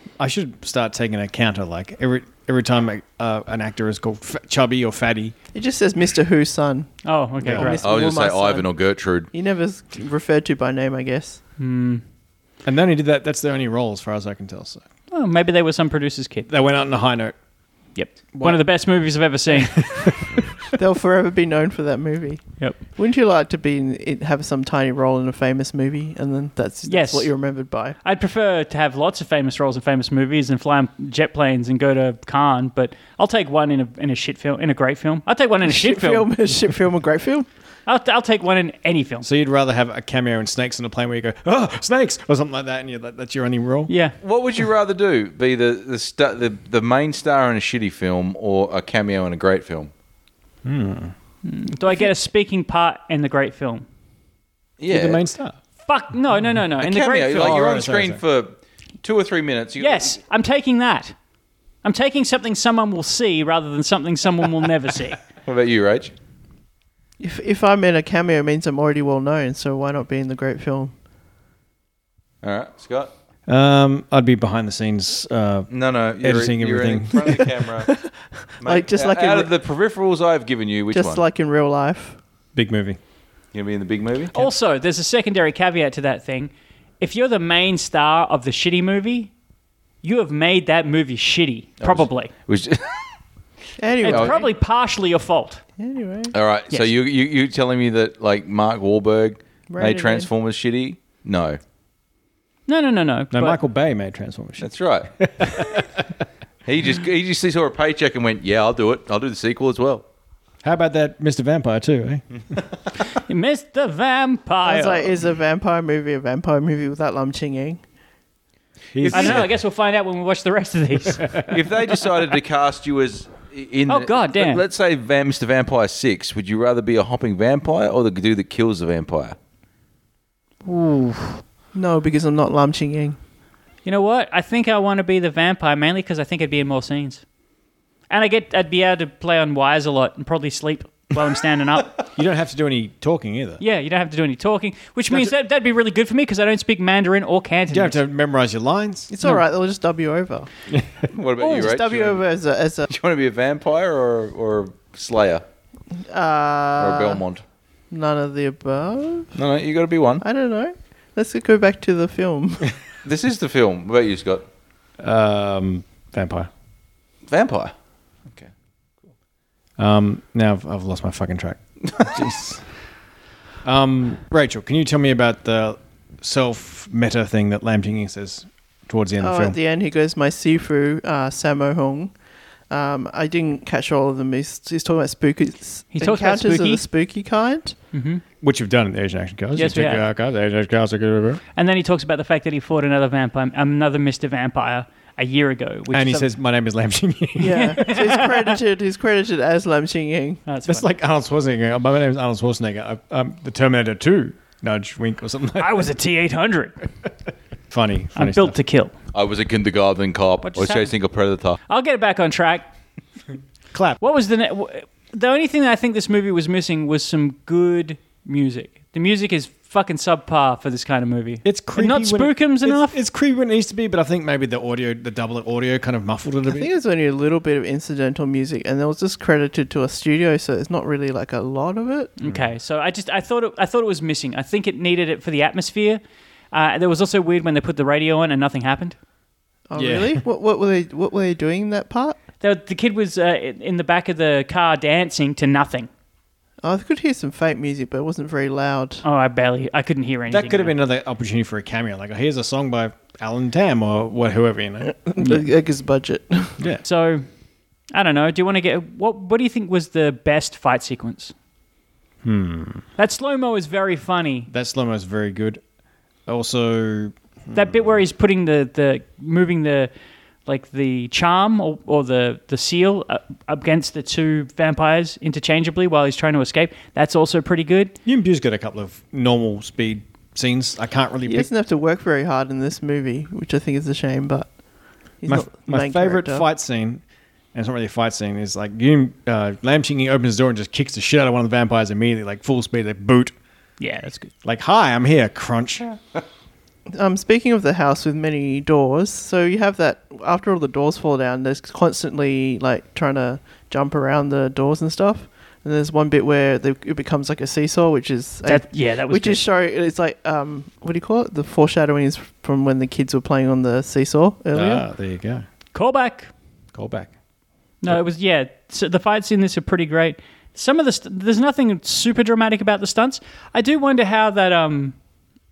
I should start taking a counter. Like every every time uh, an actor is called f- chubby or fatty, It just says Mr. Who's son. Oh, okay, Yeah. great. Miss- I was gonna say Wilma Ivan son. or Gertrude. You never s- referred to by name, I guess. and they only did that. That's their only role, as far as I can tell. So Oh, maybe they were some producer's kid. they went out on a high note. Yep. One of the best movies I've ever seen. They'll forever be known for that movie. yep. Wouldn't you like to be in, it- have some tiny role in a famous movie, and then that's, that's Yes. what you're remembered by? I'd prefer to have lots of famous roles in famous movies and fly on jet planes and go to Cannes, but I'll take one in a, in a shit film, in a great film. I'll take one in a shit, film. film, shit film, a great film. I'll, I'll take one in any film. So you'd rather have a cameo in Snakes on a plane where you go, oh, snakes, or something like that, and you that, that's your only role. Yeah. What would you rather do? Be the the, sta the the main star in a shitty film or a cameo in a great film? Do I get a speaking part in the great film? Yeah, You're the main star. Fuck, no, no, no, no. A In the cameo, great film. Oh, like you're Oh, on right, sorry, screen for two or three minutes. You, Yes, I'm taking that. I'm taking something someone will see rather than something someone will never see. What about you, Rach? If if I'm in a cameo, it means I'm already well known. So why not be in the great film? All right, Scott. Um, I'd be behind the scenes. Uh, No, no, you're, Editing you're in everything. front of the camera. Mate, uh, Like, just like a out re- of the peripherals I've given you, which just one? like in real life. big movie. you gonna be in the big movie? Also, there's a secondary caveat to that thing. If you're the main star of the shitty movie, you have made that movie shitty, probably. Which, Anyway, It's probably partially your fault. anyway, all right. So Yes. you you you telling me that like Mark Wahlberg Rated made M. Transformers shitty? No, No, no, no, no. No, but- Michael Bay made Transformers. that's right. he just he just saw a paycheck and went, yeah, I'll do it. I'll do the sequel as well. How about that Mr. Vampire too? Mm-hmm. Eh? Mr. Vampire. I was like, is a vampire movie a vampire movie without Lum Chinging? He's- I don't know. I guess we'll find out when we watch the rest of these. if they decided to cast you as in Oh, the- God damn. Let's say Van, Mr. Vampire Six. Would you rather be a hopping vampire or the dude that kills the vampire? No, because I'm not Lum Chinging. you know what? I think I want to be the vampire mainly because I think I'd be in more scenes, and I get I'd be able to play on wires a lot and probably sleep while I'm standing up. you don't have to do any talking either. yeah, you don't have to do any talking, which means that that'd be really good for me because I don't speak Mandarin or Cantonese. You don't have to memorize your lines. It's all right. They'll just dub you over. What about you, Oh, just Rach? dub you Do you over as a, as a Do you want to be a vampire or or a Slayer uh, or a Belmont? none of the above. No, no, you got to be one. I don't know. Let's go back to the film. This is the film. What about you, Scott? Um, vampire. Vampire. Um, now I've, I've lost my fucking track. Jeez. Um, Rachel, can you tell me about the self-meta thing that Lam Ching says towards the end of oh, the film? at the end, he goes, "My sifu, uh, Sammo Hung." Um, I didn't catch all of them. He's, he's talking about spooky. He talks about encounters spooky. of the spooky kind. Which you've done in the Asian Action Cars. Yes, we You took have. your archives, Asian Action Cars, and And then he talks about the fact that he fought another vampire, another Mister Vampire, a year ago. Which he is- says, "My name is Lam Ching." Yeah, so he's credited. He's credited as Lam Ching Ying. Oh, that's That's funny. like Arnold Schwarzenegger. My name is Arnold Schwarzenegger. I, I'm the Terminator 2. Nudge, wink, or something. Like that. I was a T eight hundred. Funny. I'm funny built stuff. to kill. I was a kindergarten cop. I What was just happened? chasing a predator. I'll get it back on track. clap. What was the ne- w- the only thing that I think this movie was missing was some good music. The music is fucking subpar for this kind of movie. It's creepy. And not when it- spookums it's- enough. It's, creepy when it needs to be, but I think maybe the audio, the double audio, kind of muffled it a I think bit. there's only a little bit of incidental music, and it was just credited to a studio, so it's not really like a lot of it. okay, so I just I thought it, I thought it was missing. I think it needed it for the atmosphere. Uh, there was also weird when they put the radio on and nothing happened. Oh, Yeah. really? What what were they what were they doing in that part? The, the kid was uh, in in the back of the car dancing to nothing. I could hear some faint music, but it wasn't very loud. Oh, I barely I couldn't hear anything. That could have been another opportunity for a cameo. Like, here's a song by Alan Tam or what, whoever, you know. Oh, Like his budget. Yeah. So I don't know. Do you want to get what? What do you think was the best fight sequence? Hmm. That slow mo is very funny. That slow mo is very good. Also, that bit where he's putting the, the moving the like the charm or, or the the seal up against the two vampires interchangeably while he's trying to escape. That's also pretty good. Yim Bu's got a couple of normal speed scenes. I can't really He pick. doesn't have to work very hard in this movie, which I think is a shame. But he's my, not the my main favorite character. fight scene, and it's not really a fight scene, is like Yim, uh, Lam Chingy opens his door and just kicks the shit out of one of the vampires immediately, like full speed, they boot. Yeah, that's good. Like, hi, I'm here, crunch. Um, speaking of the house with many doors, so you have that after all the doors fall down, there's constantly like trying to jump around the doors and stuff. And there's one bit where the, it becomes like a seesaw, which is a- That- yeah, that was which good. is show. It's like um, what do you call it? The foreshadowing is from when the kids were playing on the seesaw earlier. Ah, there you go. Callback. Call back. No, it was yeah. So the fights in this are pretty great. Some of the st- there's nothing super dramatic about the stunts. I do wonder how that um